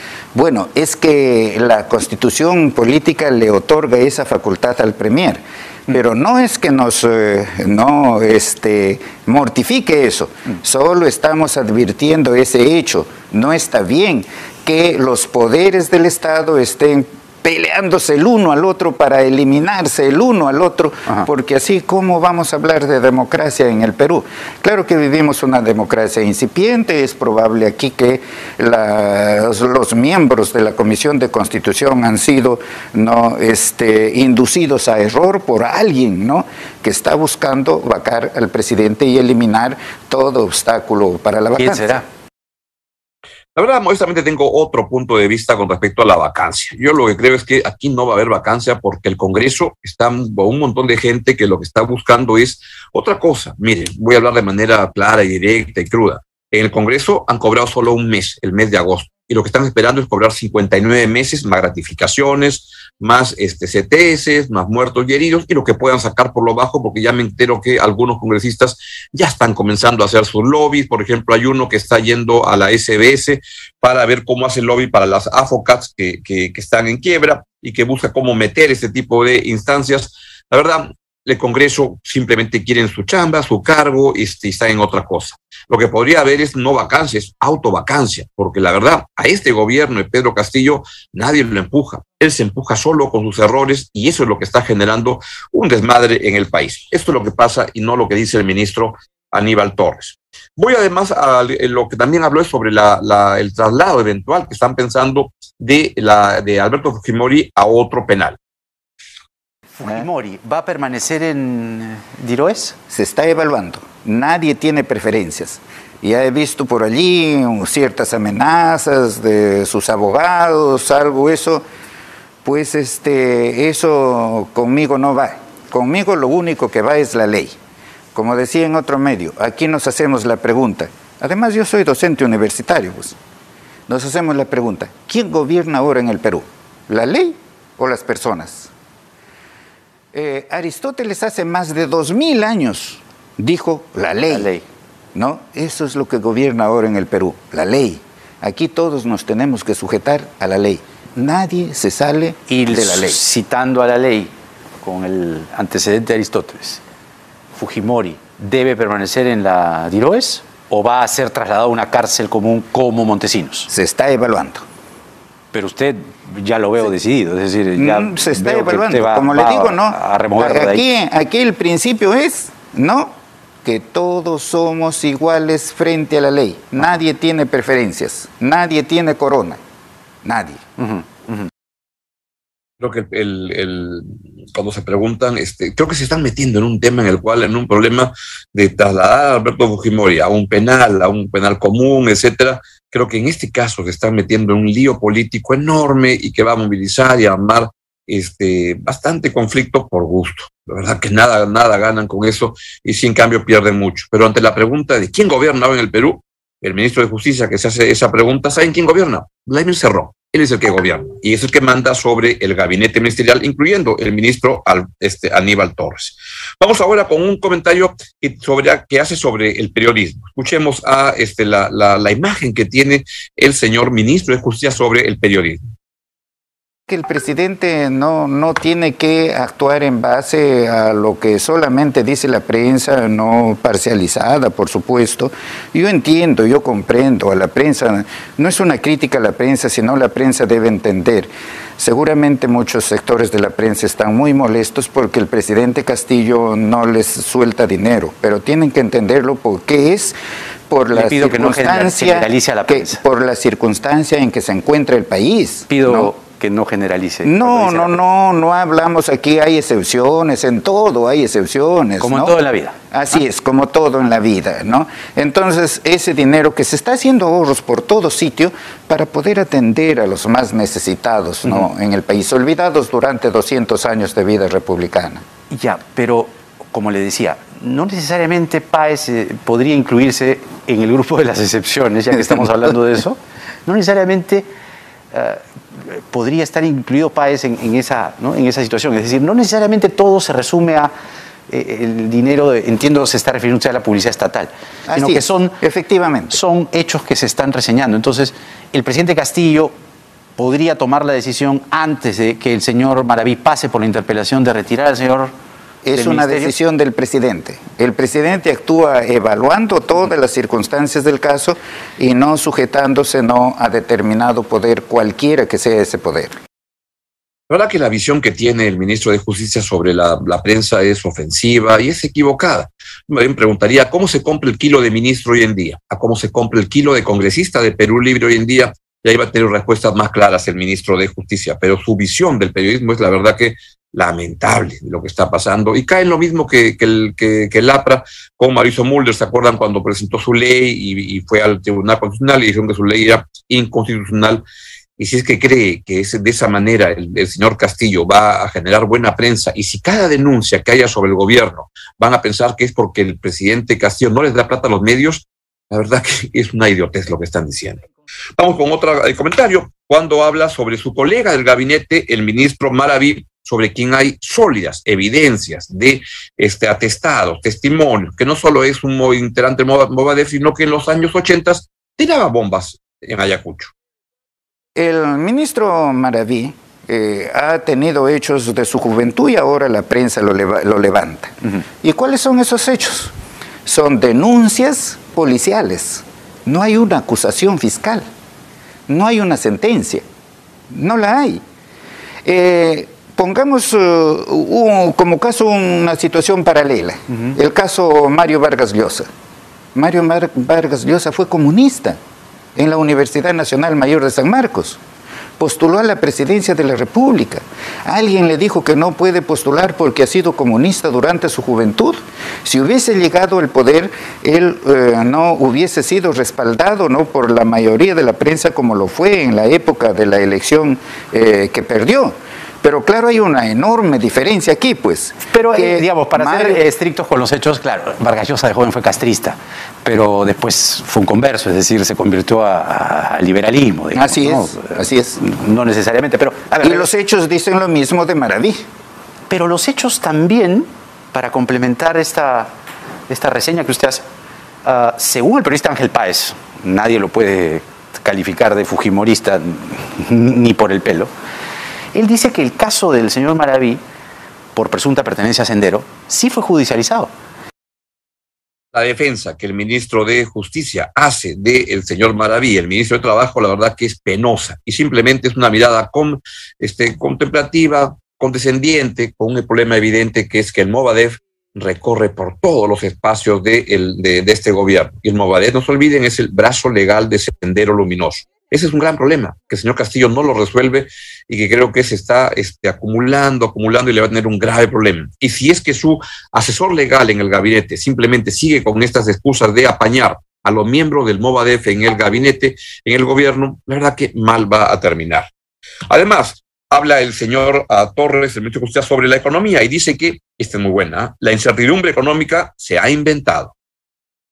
Bueno, es que la constitución política le otorga esa facultad al Premier. Pero no es que nos eh, no este, mortifique eso, solo estamos advirtiendo ese hecho. No está bien que los poderes del Estado estén peleándose el uno al otro para eliminarse el uno al otro, porque así, ¿cómo vamos a hablar de democracia en el Perú? Claro que vivimos una democracia incipiente, es probable aquí que los, miembros de la Comisión de Constitución han sido ¿no? este, inducidos a error por alguien ¿no? que está buscando vacar al presidente y eliminar todo obstáculo para la vacancia. ¿Quién será? La verdad, modestamente tengo otro punto de vista con respecto a la vacancia. Yo lo que creo es que aquí no va a haber vacancia porque el Congreso está un montón de gente que lo que está buscando es otra cosa. Miren, voy a hablar de manera clara y directa y cruda. En el Congreso han cobrado solo un mes, el mes de agosto y lo que están esperando es cobrar 59 meses más gratificaciones, más este, CTS, más muertos y heridos, y lo que puedan sacar por lo bajo, porque ya me entero que algunos congresistas ya están comenzando a hacer sus lobbies. Por ejemplo, hay uno que está yendo a la SBS para ver cómo hace el lobby para las AFOCATS que, que, que están en quiebra y que busca cómo meter este tipo de instancias. La verdad, el Congreso simplemente quieren su chamba, su cargo este, y está en otra cosa. Lo que podría haber es no vacancia, es autovacancia, porque la verdad, a este gobierno de Pedro Castillo nadie lo empuja. Él se empuja solo con sus errores y eso es lo que está generando un desmadre en el país. Esto es lo que pasa y no lo que dice el ministro Aníbal Torres. Voy además a lo que también habló es sobre el traslado eventual que están pensando de, la, de Alberto Fujimori a otro penal. Fujimori, ¿va a permanecer en Diroes? Se está evaluando. Nadie tiene preferencias. Ya he visto por allí ciertas amenazas de sus abogados, algo eso. Pues este, eso conmigo no va. Conmigo lo único que va es la ley. Como decía en otro medio, aquí nos hacemos la pregunta. Además, yo soy docente universitario, pues. Nos hacemos la pregunta, ¿quién gobierna ahora en el Perú? ¿La ley o las personas? Eh, Aristóteles hace más de dos mil años dijo la ley, la ley. ¿no? Eso es lo que gobierna ahora en el Perú, la ley. Aquí todos nos tenemos que sujetar a la ley. Nadie se sale de la ley. Citando a la ley, con el antecedente de Aristóteles, Fujimori debe permanecer en la Diroes o va a ser trasladado a una cárcel común como Montesinos. Se está evaluando. Pero usted ya lo veo decidido, es decir, ya mm, se está evaluando. Como le digo, no. A remover aquí, aquí el principio es, ¿no? Que todos somos iguales frente a la ley. Nadie tiene preferencias, nadie tiene corona, nadie. Creo que el, cuando se preguntan, este, creo que se están metiendo en un tema en el cual, en un problema de trasladar a Alberto Fujimori a un penal, a un penal común, etcétera, creo que en este caso se están metiendo en un lío político enorme y que va a movilizar y a armar este, bastante conflicto por gusto. La verdad que nada, nada ganan con eso y sin cambio pierden mucho. Pero ante la pregunta de quién gobierna en el Perú, el ministro de Justicia que se hace esa pregunta, ¿saben quién gobierna? Vladimir Cerrón. Él es el que gobierna y es el que manda sobre el gabinete ministerial, incluyendo el ministro este, Aníbal Torres. Vamos ahora con un comentario sobre, que hace sobre el periodismo. Escuchemos a este, la, la imagen que tiene el señor ministro de Justicia sobre el periodismo que el presidente no, no tiene que actuar en base a lo que solamente dice la prensa, no parcializada, por supuesto. Yo entiendo, yo comprendo a la prensa, no es una crítica a la prensa, sino la prensa debe entender. Seguramente muchos sectores de la prensa están muy molestos porque el presidente Castillo no les suelta dinero, pero tienen que entenderlo porque es por la circunstancia que por la circunstancia en que se encuentra el país. Pido que no generalice. No, no, no, no hablamos aquí, hay excepciones, en todo hay excepciones. Como en todo en la vida. Así es, como todo en la vida, ¿no? Entonces, ese dinero que se está haciendo ahorros por todo sitio para poder atender a los más necesitados, ¿no? En el país, olvidados durante 200 años de vida republicana. Ya, pero como le decía, no necesariamente PAES eh, podría incluirse en el grupo de las excepciones, ya que estamos hablando de eso. No necesariamente eh, podría estar incluido Páez en, esa, en esa situación. Es decir, no necesariamente todo se resume a eh, el dinero, entiendo se está refiriendo a la publicidad estatal, sino que son, efectivamente. son hechos que se están reseñando. Entonces, el presidente Castillo podría tomar la decisión antes de que el señor Maraví pase por la interpelación de retirar al señor Es una decisión del presidente. El presidente actúa evaluando todas las circunstancias del caso y no sujetándose no a determinado poder, cualquiera que sea ese poder. La verdad que la visión que tiene el ministro de Justicia sobre la, prensa es ofensiva y es equivocada. Me preguntaría cómo se compra el kilo de ministro hoy en día, a cómo se compra el kilo de congresista de Perú Libre hoy en día. Y ahí va a tener respuestas más claras el ministro de Justicia, pero su visión del periodismo es la verdad que lamentable lo que está pasando y cae en lo mismo que, el, que, el APRA con Mauricio Mulder, ¿se acuerdan cuando presentó su ley y, fue al Tribunal Constitucional y dijeron que su ley era inconstitucional? Y si es que cree que es de esa manera el, señor Castillo va a generar buena prensa, y si cada denuncia que haya sobre el gobierno van a pensar que es porque el presidente Castillo no les da plata a los medios, la verdad que es una idiotez lo que están diciendo. Vamos con otro eh, comentario. Cuando habla sobre su colega del gabinete, el ministro Maraví, sobre quien hay sólidas evidencias de este atestados, testimonios, que no solo es un integrante de Movadef, sino que en los años 80 tiraba bombas en Ayacucho. El ministro Maraví eh, ha tenido hechos de su juventud y ahora la prensa lo, levanta. ¿Y cuáles son esos hechos? Son denuncias policiales. No hay una acusación fiscal. No hay una sentencia. No la hay. Eh, pongamos uh, como caso una situación paralela. El caso Mario Vargas Llosa. Mario Vargas Llosa fue comunista en la Universidad Nacional Mayor de San Marcos. Postuló a la presidencia de la República. Alguien le dijo que no puede postular porque ha sido comunista durante su juventud. Si hubiese llegado al poder, él eh, no hubiese sido respaldado ¿no? por la mayoría de la prensa como lo fue en la época de la elección eh, que perdió. Pero claro, hay una enorme diferencia aquí, pues. Pero, eh, digamos, para ser estrictos con los hechos, claro, Vargas Llosa de joven fue castrista, pero después fue un converso, es decir, se convirtió a, liberalismo. así es, así es. No necesariamente, pero... y los hechos dicen lo mismo de Maraví. Pero los hechos también, para complementar esta, esta reseña que usted hace, ah, según el periodista Ángel Páez, nadie lo puede calificar de fujimorista ni por el pelo, él dice que el caso del señor Maraví, por presunta pertenencia a Sendero, sí fue judicializado. La defensa que el ministro de Justicia hace del señor Maraví, el ministro de Trabajo, la verdad que es penosa y simplemente es una mirada con, este, contemplativa, condescendiente, con un problema evidente que es que el Movadef recorre por todos los espacios de, de, este gobierno. Y el Movadef, no se olviden, es el brazo legal de Sendero Luminoso. Ese es un gran problema, que el señor Castillo no lo resuelve y que creo que se está este, acumulando, acumulando y le va a tener un grave problema. Y si es que su asesor legal en el gabinete simplemente sigue con estas excusas de apañar a los miembros del Movadef en el gabinete, en el gobierno, la verdad que mal va a terminar. Además, habla el señor ah, Torres, el ministro de Justicia, sobre la economía y dice que, esta es muy buena, ¿ah? la incertidumbre económica se ha inventado.